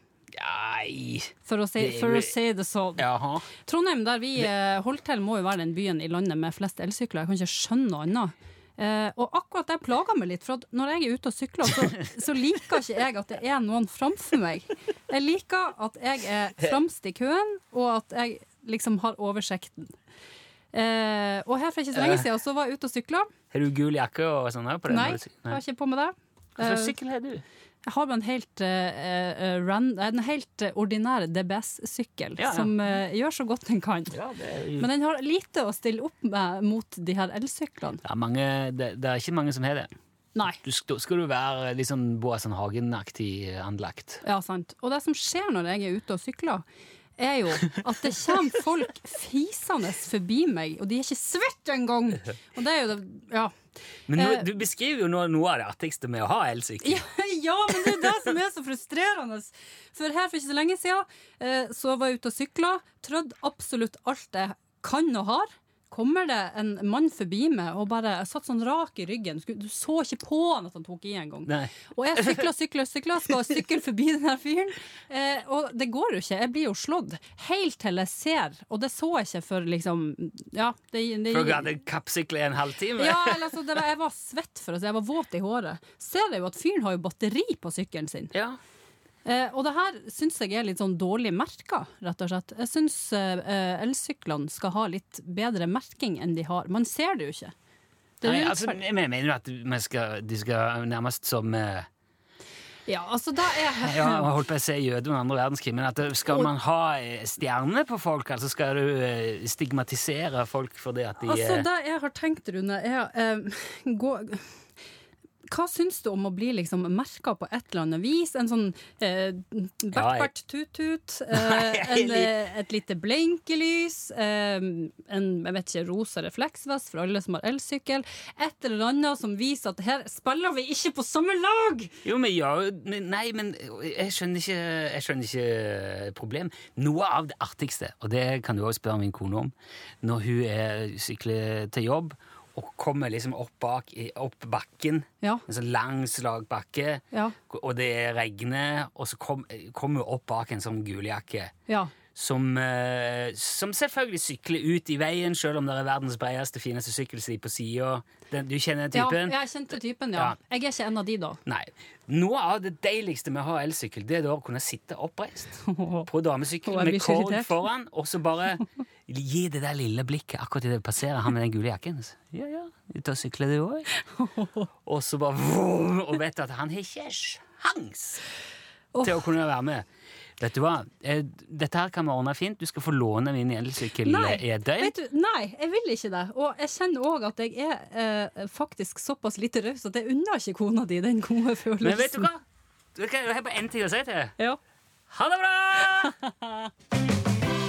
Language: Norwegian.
Nei For å si, Det er for jo- å si det sånn. Jaha. Trondheim, der vi eh, holder til, må jo være den byen i landet med flest elsykler. Jeg kan ikke skjønne noe annet. Eh, og akkurat det plager meg litt, for at når jeg er ute og sykler, så, så liker ikke jeg at det er noen framfor meg. Jeg liker at jeg er fremst i køen, og at jeg liksom har oversikten. Eh, og her for ikke så lenge siden så var jeg ute og sykla. Har du gul jakke og sånn her på den? Nei, Når du sy- jeg har ikke på meg det. Hva Eh, slags sykkel har du? Jeg har bare en helt, eh, eh, ran- en helt eh, ordinær DBS-sykkel Ja, ja. som eh, gjør så godt den kan. Ja, det er jo... Men den har lite å stille opp med mot de her elsyklene. det, er mange, det, det er ikke mange som har det. Nei. Du, sk- da skal du være litt sånn Boasson Hagen-aktig anlagt. Ja, sant. Og det som skjer når jeg er ute og sykler, er jo at det kommer folk fisende forbi meg, og de er ikke svette engang! Og det er jo det Ja. Men nå, Eh. du beskriver jo nå noe av det artigste med å ha elsykkel. Ja, ja, men det er det som er så frustrerende. For her for ikke så lenge siden eh, så var jeg ute og sykla, trødd absolutt alt jeg kan og har. Kommer det en mann forbi meg og bare jeg satt sånn rak i ryggen. Skulle- Du så ikke på han at han tok i engang. Nei. Og jeg sykler, sykler, sykler, skal sykle forbi den her fyren. Eh, og det går jo ikke. Jeg blir jo slått. Helt til jeg ser, og det så jeg ikke for liksom Ja, det, det For du hadde kappsykle i en halvtime. ja, eller altså, det var, jeg var svett for det, så jeg var våt i håret. Ser jeg jo at fyren har jo batteri på sykkelen sin. Ja. Eh, og det her syns jeg er litt sånn dårlig merka, rett og slett. Jeg syns eh, eh, elsyklene skal ha litt bedre merking enn de har. Man ser det jo ikke. Det er Nei, jo altså, urettferdig. jeg mener jo at man skal, de skal nærmest som eh, ja, altså, da er Ja, jeg holdt på å si jøde under andre verdenskrig, men at det- skal man ha eh, stjerne på folk, altså skal du eh, stigmatisere folk for det at de Altså, eh, det jeg har tenkt, Rune, er eh, gå, Hva syns du om å bli liksom merka på et eller annet vis? En sånn eh, bert-bert tut-tut, eh, Nei, jeg en, eh, et lite blinkelys, eh, en jeg vet ikke, rosa refleksvest for alle som har elsykkel. Et eller annet som viser at her spiller vi ikke på samme lag! Jo, men ja, nei, men jeg skjønner ikke, jeg skjønner ikke eh, problem. Noe av det artigste, og det kan du også spørre min kone om, når hun er, sykler til jobb og kommer liksom opp, bak, i- opp bakken, Ja. en sånn lang slagbakke, Ja. og det regner, og så kom- kommer hun opp bak en sånn guljakke. Ja. Som, eh, som selvfølgelig sykler ut i veien, selv om det er verdens bredeste, fineste sykkelsti på sida. Du kjenner ja typen? jeg kjente typen, ja. Ja. Jeg er ikke en av de, da. Nei. Noe av det deiligste med å ha elsykkel, det er da å kunne sitte oppreist på damesykkel Åh, jeg med blir så kord irritert. foran, og så bare gi det der lille blikket akkurat idet du passerer han med den gule jakken. Så, Ja, ja, ut og sykle du òg? Og så bare vroom, Og vet at han har ikke sjans til å kunne være med. Vet du hva? Eh, Dette her kan vi ordne fint. Du skal få låne min elsykkel Nei, i et døgn. vet du, nei, jeg vil ikke det. Og jeg kjenner òg at jeg er eh, faktisk såpass lite raus at jeg unner ikke kona di den gode følelsen. Men vet du hva? Du kan- Jeg har bare én ting å si til deg. Ja. Ha det bra!